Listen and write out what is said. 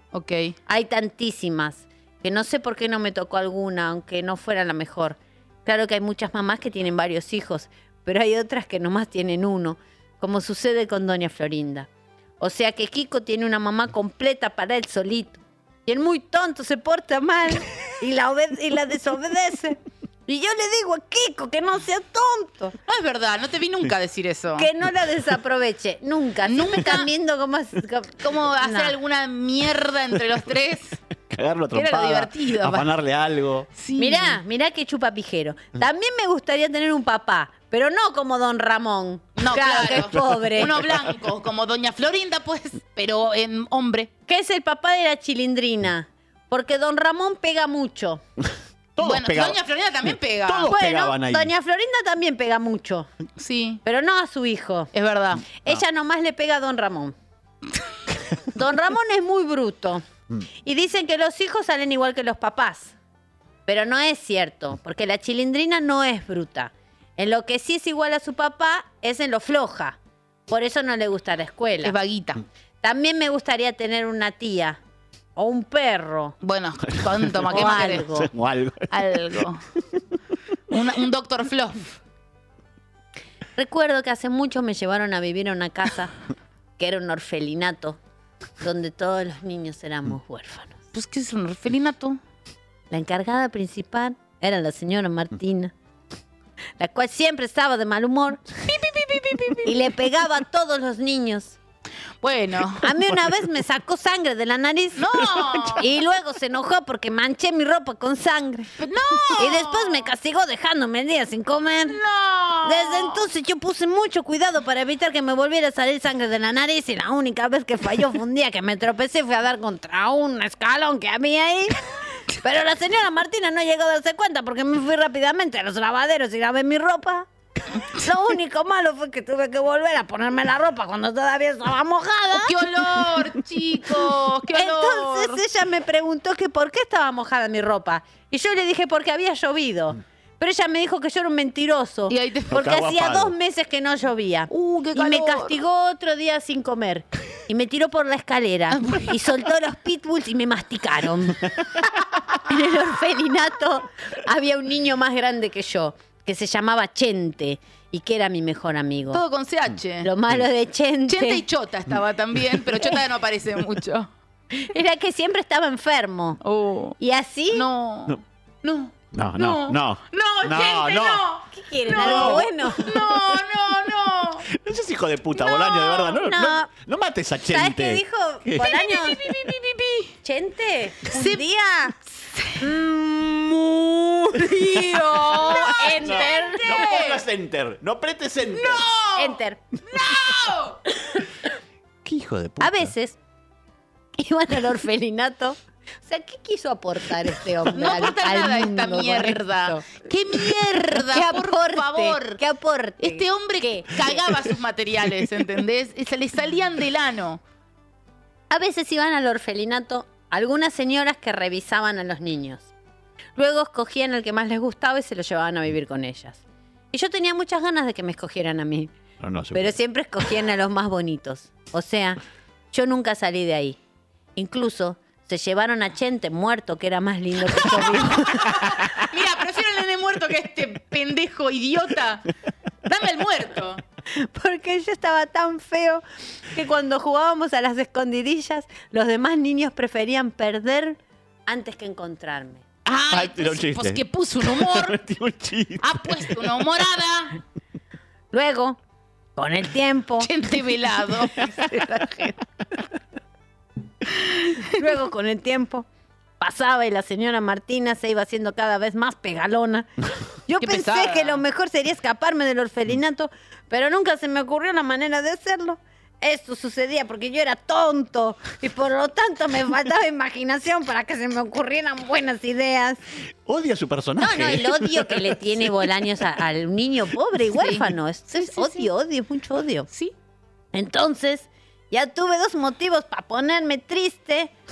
Ok. Hay tantísimas que no sé por qué no me tocó alguna, aunque no fuera la mejor. Claro que hay muchas mamás que tienen varios hijos, pero hay otras que nomás tienen uno, como sucede con Doña Florinda. O sea que Kiko tiene una mamá completa para él solito. Y el muy tonto se porta mal y la, obe- y la desobedece. Y yo le digo a Kiko que no sea tonto. No es verdad, no te vi nunca decir eso. Que no la desaproveche, nunca. Nunca están viendo cómo, ¿Cómo hacer alguna mierda entre los tres? Cagarlo a Era lo trompada. divertido, aparte. Afanarle algo. Mirá, mirá que chupa pijero. También me gustaría tener un papá, pero no como Don Ramón. No, claro. que es pobre. Uno blanco, como Doña Florinda, pues, pero en hombre. Que es el papá de la chilindrina. Porque Don Ramón pega mucho. Todos bueno, Doña Florinda también pega. bueno, Doña Florinda también pega mucho. Sí. Pero no a su hijo. Es verdad. Ella nomás le pega a Don Ramón. Don Ramón es muy bruto. Y dicen que los hijos salen igual que los papás. Pero no es cierto, porque la chilindrina no es bruta. En lo que sí es igual a su papá es en lo floja. Por eso no le gusta la escuela. Es vaguita. También me gustaría tener una tía o un perro. Bueno, ¿cuánto más O que más querés? algo. O algo. Algo. Una- un doctor Fluff. Recuerdo que hace mucho me llevaron a vivir a una casa que era un orfelinato, donde todos los niños éramos huérfanos. Pues, ¿qué es un orfelinato? La encargada principal era la señora Martina, la cual siempre estaba de mal humor y le pegaba a todos los niños. Bueno. A mí una vez me sacó sangre de la nariz. ¡No! Y luego se enojó porque manché mi ropa con sangre. ¡No! Y después me castigó dejándome el día sin comer. ¡No! Desde entonces yo puse mucho cuidado para evitar que me volviera a salir sangre de la nariz y la única vez que falló fue un día que me tropecé y fui a dar contra un escalón que había ahí. Pero la señora Martina no llegó a darse cuenta porque me fui rápidamente a los lavaderos y lavé mi ropa. Lo único malo fue que tuve que volver a ponerme la ropa cuando todavía estaba mojada. ¡Qué olor, chicos! Oh, ¡Qué olor! Entonces ella me preguntó que por qué estaba mojada mi ropa. Y yo le dije porque había llovido. Pero ella me dijo que yo era un mentiroso. Porque Porque hacía aguapado. dos meses que no llovía. y me calor. castigó otro día sin comer. Y me tiró por la Ah, escalera. y soltó los pitbulls y me masticaron. en el orfelinato había un niño más grande que yo, que se llamaba Chente y que era mi mejor amigo. Todo con CH. Lo malo de Chente. Chente y Chota estaba también, pero Chota no aparece mucho. Era que siempre estaba enfermo. Y así. No. No. Ah, No, no, no. No, gente, no. ¿Qué quieren? No. ¿Algo bueno? No, no, no. No seas hijo de puta, Bolaño, de verdad. No, no. no. no mates a Chente. ¿Sabes qué dijo Bolaños? ¿Chente? Un día Murió. Enter. No, no pongas enter. No apretes enter. Enter. ¿Qué hijo de puta? A veces iban al orfelinato. O sea, ¿qué quiso aportar este hombre? No al- aporta al nada mundo esta con mierda. esto? ¡Qué mierda! ¿Qué por aporte? favor. ¿Qué aporte? Este hombre cagaba sus materiales, ¿entendés? Y Se le salían del ano. A veces iban al orfelinato algunas señoras que revisaban a los niños. Luego escogían el que más les gustaba y se lo llevaban a vivir con ellas. Y yo tenía muchas ganas de que me escogieran a mí, No, no, se pero puede. siempre escogían a los más bonitos. O sea, yo nunca salí de ahí. Incluso se llevaron a Chente muerto, que era más lindo que yo vivo. Mira, prefiero el nene muerto que este pendejo idiota. Dame el muerto. Porque yo estaba tan feo que cuando jugábamos a las escondidillas, los demás niños preferían perder antes que encontrarme. Ay, tiró un chiste. pues que puso un humor. Tiró un chiste. Ha puesto una humorada. Luego, con el tiempo. Gente velado. Luego, con el tiempo, pasaba y la señora Martina se iba haciendo cada vez más pegalona. Yo Qué pensé pesada. que lo mejor sería escaparme del orfelinato, pero nunca se me ocurrió la manera de hacerlo. Esto sucedía porque yo era tonto y por lo tanto me faltaba imaginación para que se me ocurrieran buenas ideas. Odia a su No, personaje. no, el odio que le tiene Bolaños a- al niño pobre y huérfano. Es, es odio, odio, es mucho odio. Sí. Entonces, ya tuve dos motivos para ponerme triste.